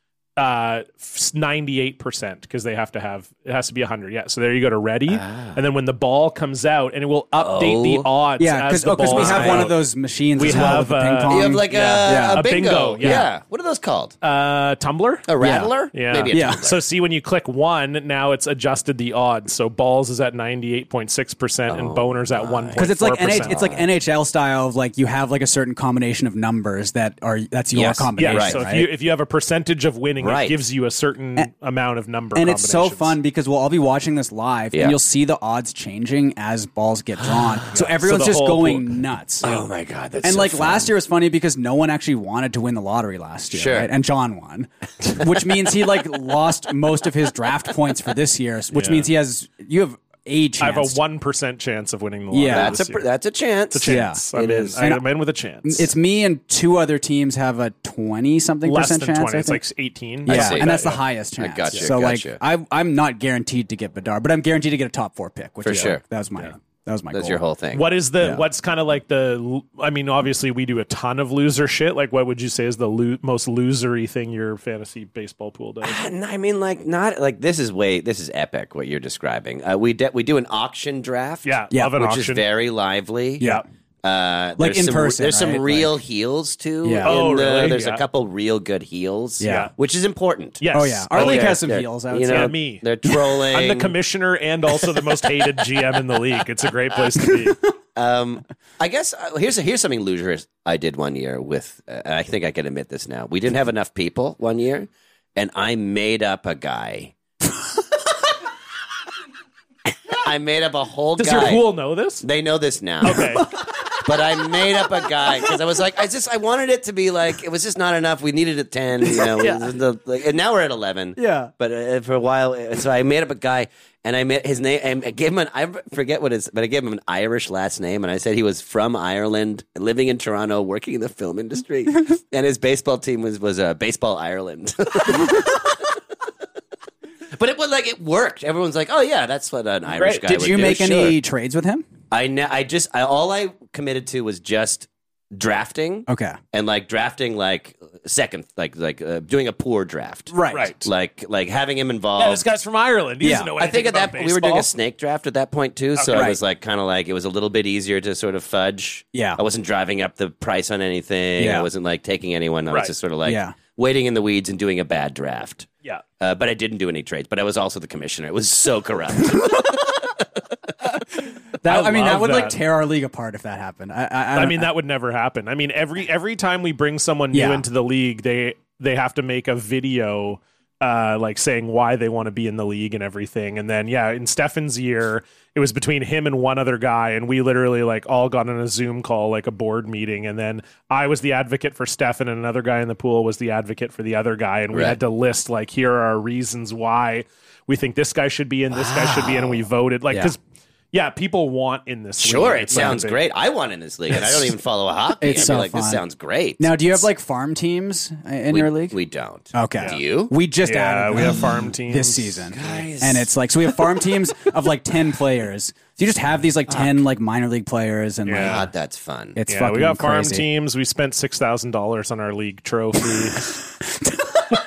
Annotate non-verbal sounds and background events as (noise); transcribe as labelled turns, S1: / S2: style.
S1: uh 98% because they have to have it has to be 100 yeah so there you go to ready and then when the ball comes out and it will update the
S2: Ah. Oh.
S1: odds
S3: Yeah,
S1: as
S3: because
S1: the ball
S3: we have one of
S1: out.
S3: those machines.
S1: We
S3: as well with
S1: have,
S3: the
S1: uh,
S3: ping pong.
S2: You have like
S1: Yeah.
S2: a,
S3: Um, Yeah.
S2: a,
S1: A bingo,
S2: bingo.
S1: yeah.
S2: Yeah. What are those called?
S1: uh tumbler
S2: A rattler?
S1: yeah
S2: Maybe a
S3: Yeah.
S2: tumbler.
S1: so see when you click one now it's adjusted the odds so balls is at 98.6% and boners at 1.4%
S3: because Oh, it's like NH, it's like NHL style of like you have like a certain combination of numbers that are that's your
S2: Yes. Yeah,
S1: yeah
S3: combination,
S2: right.
S1: so if
S3: right?
S1: you if you have a percentage of winning it
S2: Right.
S1: gives you a certain amount of number
S3: and it's so
S1: combinations.
S3: fun because we'll all be watching this live,
S2: Yeah.
S3: and you'll see the odds changing as balls get
S1: (gasps)
S3: drawn. so everyone's
S1: the
S3: just
S1: whole
S3: going
S1: pool-
S3: nuts.
S2: Oh my god, that's
S3: and
S2: so
S3: like
S2: fun.
S3: last year was funny because no one actually wanted to win the lottery last year,
S2: Sure.
S3: right? And
S1: (laughs)
S3: John won, which means he like lost most of his draft points for this year, which means he has you have a
S1: i have a
S3: chance.
S1: 1% chance of winning the lottery
S3: Yeah.
S2: that's a
S1: this year.
S2: that's a chance.
S1: It's a chance.
S3: Yeah,
S1: I'm
S2: it
S1: in,
S2: is.
S1: I
S3: And
S1: am in with a chance.
S3: It's me and two other teams have a twenty something
S1: less than
S3: percent chance.
S1: 20.
S3: I
S1: It's
S3: think.
S1: like 18.
S3: Yeah,
S2: see.
S3: and that's the
S2: Yeah.
S3: highest
S2: I
S3: chance.
S2: gotcha,
S3: so
S2: gotcha.
S3: like, I, I'm not guaranteed to get Bedard, but I'm guaranteed to get a top four pick. Which
S2: For
S3: is,
S2: sure.
S3: like, that was my that was my
S2: (laughs) That's
S3: goal.
S2: your whole thing.
S1: What is the what's kind of like the I mean obviously we do a ton of loser shit like what would you say is the lo- most losery thing your fantasy baseball pool
S3: (sighs)
S1: does?
S2: And I mean, like, not like this is way this is epic. What you're describing, uh, we de- we do an auction draft,
S1: Yeah,
S3: Yeah,
S1: love an
S2: which
S1: auction.
S2: is very lively.
S3: Yeah.
S2: Uh,
S3: Like
S2: there's
S3: in
S2: some,
S3: person,
S2: There's
S3: right?
S2: some real heels too.
S3: Yeah.
S2: in
S1: Oh,
S2: the-
S1: really?
S2: There's
S1: Yeah.
S2: a couple real good heels.
S3: Yeah.
S2: which is important.
S1: Yes.
S3: Oh yeah, our
S2: Oh,
S3: league
S2: yeah.
S3: has some
S2: They're-
S3: heels. I would
S2: you
S3: say. (laughs)
S2: know,
S1: Yeah, me.
S2: They're trolling.
S1: I'm the commissioner and also the most hated GM in the league. It's a great place to
S2: (laughs)
S1: be.
S2: Um, I guess uh, here's here's something ludicrous I did one year with. Uh, I think I can admit this now. We didn't have enough people one year, and I made up
S1: (laughs)
S2: a guy. I made up a whole
S1: Does
S2: guy.
S1: your pool know
S2: (laughs)
S1: this?
S2: They know this now.
S1: Okay.
S2: But I made up a guy because I was like, I just I wanted it to be like it was just not enough. We needed a ten, you know. the- like, and now we're at eleven.
S3: Yeah.
S2: But uh, for a while, uh, so I made up a guy, and I made his name. And I gave him an I forget what his, but I gave him an Irish last name, and I said he was from Ireland, living in Toronto, working in the film industry, and his baseball team was was uh, baseball Ireland. (laughs) But it was like it worked. Everyone's like, "Oh yeah, that's what an Irish
S1: Right.
S2: guy."
S3: Did
S2: would
S3: you
S2: do,
S3: make
S2: sure."
S3: any trades with him?
S2: I ne- I just I, all I committed to was just drafting
S3: Okay,
S2: and like drafting like second like like uh, doing a poor draft
S3: right,
S1: Right.
S2: like like having him
S1: Yeah, Oh, this
S2: involved.
S1: guy's from Ireland. He
S3: Yeah.
S1: doesn't know
S2: I
S1: anything
S2: think at that
S1: about
S2: we were doing a
S1: baseball.
S2: snake draft at that point too, so
S3: Okay.
S2: it was like kind of like it was a little bit easier to sort of fudge.
S3: Yeah.
S2: I wasn't driving up the price on anything.
S3: Yeah.
S2: I wasn't like taking anyone. I
S1: Right.
S2: was just sort of like
S3: Yeah.
S2: waiting in the weeds and doing a bad draft.
S1: Yeah.
S2: Uh, but I didn't do any trades. But I was also the commissioner. It was so corrupt.
S3: That, I,
S1: I
S3: mean, that
S1: love
S3: would like
S1: that.
S3: tear our league apart if that happened. I, I, I,
S1: I
S3: don't-
S1: mean, that would never happen. I mean, every every time we bring someone new
S3: Yeah.
S1: into the league, they they have to make a video uh like saying why they want to be in the league and everything. And then yeah, in Stefan's year, it was between him and one other guy, and we literally like all got on a Zoom call, like a board meeting, and then I was the advocate for Stefan and another guy in the pool was the advocate for the other guy, and we
S2: Right.
S1: had to list like here are our reasons why we think this guy should be in, this guy should be in, and we voted. Like
S3: Yeah.
S1: because yeah, people want in this
S2: Sure,
S1: league.
S2: it
S1: It's like a
S2: sounds
S1: big-
S2: great. I won in this league, and I don't even follow hockey.
S3: It's
S2: I'd be
S3: so
S2: like, this
S3: fun.
S2: sounds great.
S3: now, do you have like farm teams in
S2: we,
S3: your league?
S2: we don't.
S3: okay,
S2: Do you?
S3: We just
S1: Yeah,
S3: added
S1: we
S3: them
S1: have farm teams
S3: (laughs) this season, and it's like so we have farm teams of like ten players. So you just have
S2: (laughs)
S3: these like ten like minor league players, and
S1: Yeah.
S3: like
S2: God, that's fun.
S3: it's
S1: Yeah,
S3: fucking
S1: we got farm
S3: crazy.
S1: teams. We spent six thousand dollars on our league trophy.